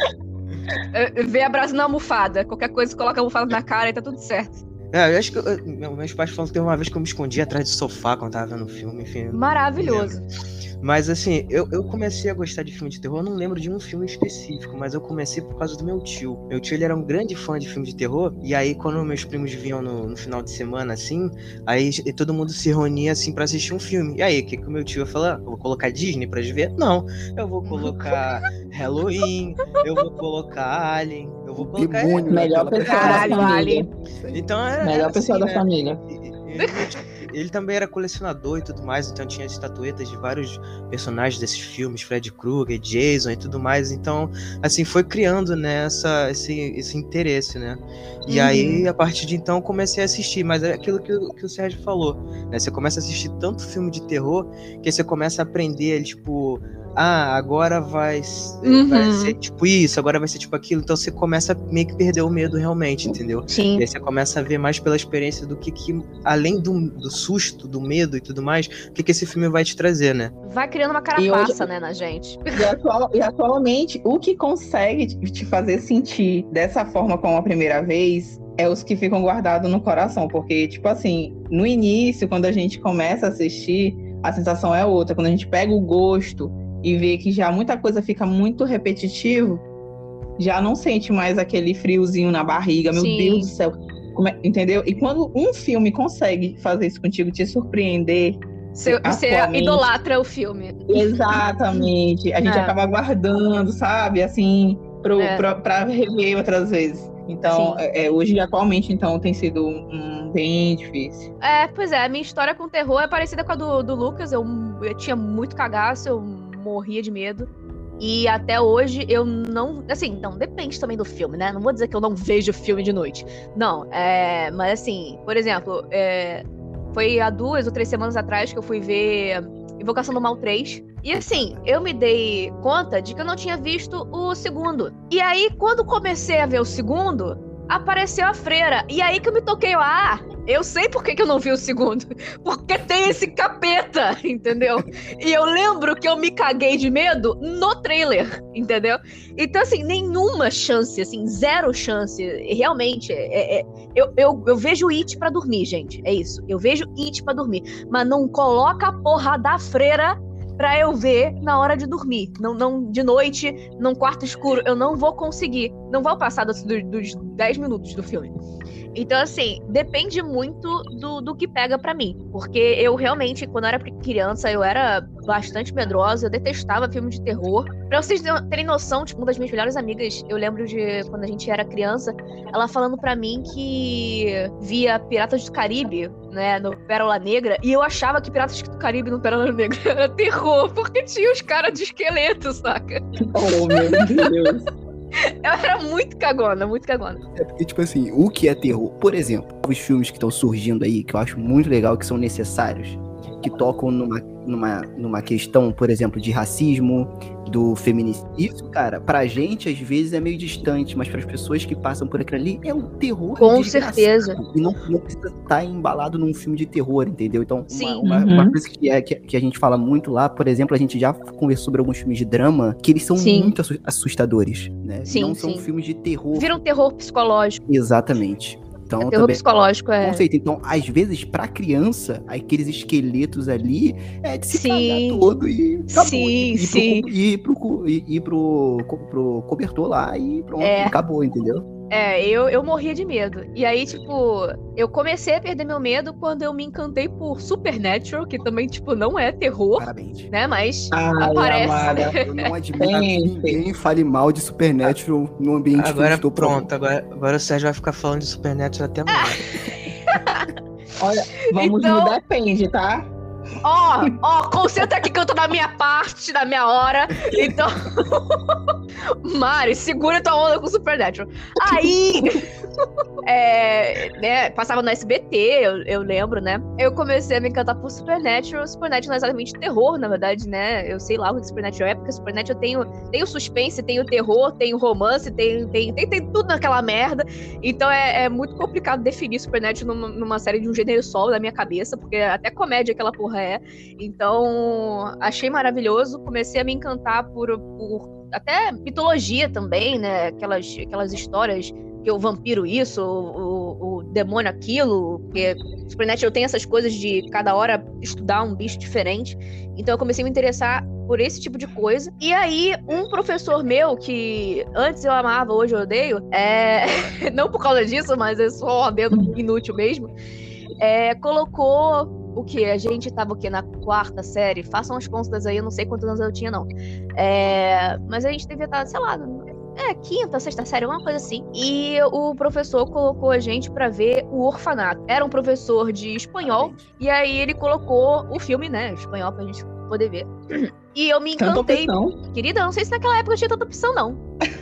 É, Vê abraço na almofada. Qualquer coisa, coloca a almofada na cara e tá tudo certo. É, eu acho que eu- eu- meu- meus pais falam que teve uma vez que eu me escondi atrás do sofá quando tava vendo o filme, enfim. Maravilhoso. Mas assim, eu, eu comecei a gostar de filme de terror, eu não lembro de um filme específico, mas eu comecei por causa do meu tio. Meu tio ele era um grande fã de filme de terror, e aí quando meus primos vinham no, no final de semana, assim, aí e todo mundo se reunia assim pra assistir um filme. E aí, o que, que o meu tio ia falar? Eu vou colocar Disney pra gente ver? Não. Eu vou colocar Halloween, eu vou colocar Alien, eu vou colocar. Demônio, Melhor naquela- pessoa Caralho, da família. Então era. Melhor era pessoa assim, da né? família. E- e- Ele, ele também era colecionador e tudo mais, então tinha estatuetas de vários personagens desses filmes, Fred Krueger, Jason e tudo mais. Então, assim, foi criando né, essa, esse, esse interesse, né? E Uhum. aí, a partir de então, comecei a assistir, mas é aquilo que, o- que o Sérgio falou, né? Você começa a assistir tanto filme de terror que você começa a aprender, tipo, ah, agora vai, s- vai Uhum. ser tipo isso, agora vai ser tipo aquilo. Então você começa a meio que perder o medo realmente, entendeu? Sim. E aí você começa a ver mais pela experiência do que, que além do, do susto, do medo e tudo mais, o que, que esse filme vai te trazer, né? Vai criando uma E hoje- carapaça, né, na gente. E, atual- e atualmente, o que consegue te te fazer sentir dessa forma como a primeira vez é os que ficam guardados no coração. Porque, tipo assim, no início, quando a gente começa a assistir, a sensação é outra. Quando a gente pega o gosto e vê que já muita coisa fica muito repetitivo, já não sente mais aquele friozinho na barriga. Meu Sim. Deus do céu. É- entendeu? E quando um filme consegue fazer isso contigo, te surpreender, Você, idolatra o filme. Exatamente. A gente É. acaba guardando, sabe? Assim, pro, É. pra, pra rever outras vezes. Então, é, é, hoje, atualmente, então, tem sido um, bem difícil. É, pois é, a minha história com terror é parecida com a do, do Lucas. Eu, eu tinha muito cagaço, eu morria de medo. E até hoje eu não. Assim, não, depende também do filme, né? Não vou dizer que eu não vejo filme de noite. Não, é. Mas assim, por exemplo, é, foi há duas ou três semanas atrás que eu fui ver Invocação do Mal 3. E assim, eu me dei conta de que eu não tinha visto o segundo. E aí, quando comecei a ver o segundo, apareceu a freira. E aí que eu me toquei, ah, eu sei por que, que eu não vi o segundo. Porque tem esse capeta, entendeu? E eu lembro que eu me caguei de medo no trailer, entendeu? Então, assim, nenhuma chance, assim, zero chance. Realmente, é, é- eu, eu, eu vejo It pra dormir, gente. É isso. Eu vejo It pra dormir. Mas não coloca a porra da freira pra eu ver na hora de dormir. Não, não de noite, num quarto escuro. Eu não vou conseguir. Não vou passar dos, dos, dos 10 minutos do filme. Então, assim, depende muito do, do que pega pra mim. Porque eu realmente, quando eu era criança, eu era bastante medrosa, eu detestava filme de terror. Pra vocês terem noção, tipo, uma das minhas melhores amigas, eu lembro de quando a gente era criança, ela falando pra mim que via Piratas do Caribe, né, no Pérola Negra, e eu achava que Piratas do Caribe no Pérola Negra era terror, porque tinha os caras de esqueleto, saca? Oh, meu Deus. Eu era muito cagona, muito cagona. É porque, tipo assim, o que é terror? Por exemplo, os filmes que estão surgindo aí, que eu acho muito legal, que são necessários, que tocam numa, numa, numa questão, por exemplo, de racismo, do feminismo. Isso, cara, pra gente, às vezes, é meio distante, mas para as pessoas que passam por aquilo ali, é um terror. Com certeza. E não, não precisa estar embalado num filme de terror, entendeu? Então, uma- Sim. uma, Uhum. uma coisa que, é, que, que a gente fala muito lá, por exemplo, a gente já conversou sobre alguns filmes de drama, que eles são Sim. muito assu- assustadores, né? Sim, não são sim. filmes de terror. Vira um terror psicológico. Exatamente. Então, terror também, psicológico é. conceito. Então, às vezes, pra criança, aqueles esqueletos ali é de se Sim. cagar todo e acabou. Sim, e, e sim. Pro, e ir pro, e ir pro, co- pro cobertor lá e pronto, É. acabou, entendeu? É, eu, eu morria de medo. E aí, tipo, eu comecei a perder meu medo quando eu me encantei por Supernatural, que também, tipo, não é terror, Parabéns. né? Mas Ai, Aparece. amada. Eu não admito que ninguém fale mal de Supernatural no ambiente que eu Agora estou pronto, agora, agora o Sérgio vai ficar falando de Supernatural até amanhã. Olha, vamos Então- no depende, tá? Ó, ó, concentra aqui que eu tô na minha parte, na minha hora. Então. Mari, segura tua onda com o Supernatural. Aí. É, né, passava no SBT, eu, eu lembro, né? Eu comecei a me encantar por Supernatural. Supernatural não é exatamente terror, na verdade, né? Eu sei lá o que Supernatural é, porque Supernatural tem o, tem o suspense, tem o terror, tem o romance, tem, tem, tem, tem tudo naquela merda. Então é, é muito complicado definir Supernatural numa, numa série de um gênero solo na minha cabeça, porque até comédia aquela porra é. Então, achei maravilhoso. Comecei a me encantar por, por até mitologia também, né? Aquelas, aquelas histórias que o vampiro isso, o, o, o demônio aquilo, porque Supernatural tem essas coisas de cada hora estudar um bicho diferente. Então eu comecei a me interessar por esse tipo de coisa. E aí, um professor meu, que antes eu amava, hoje eu odeio, é... não por causa disso, mas é só um adendo inútil mesmo, é, colocou o que? A gente tava o quê? Na quarta série? Façam as contas aí, eu não sei quantos anos eu tinha, não. É, mas a gente devia estar, sei lá, é, quinta, sexta série, uma coisa assim. E o professor colocou a gente pra ver o orfanato. Era um professor de espanhol, e aí ele colocou o filme, né? Espanhol pra gente poder ver. E eu me encantei. Querida, não sei se naquela época tinha tanta opção, não.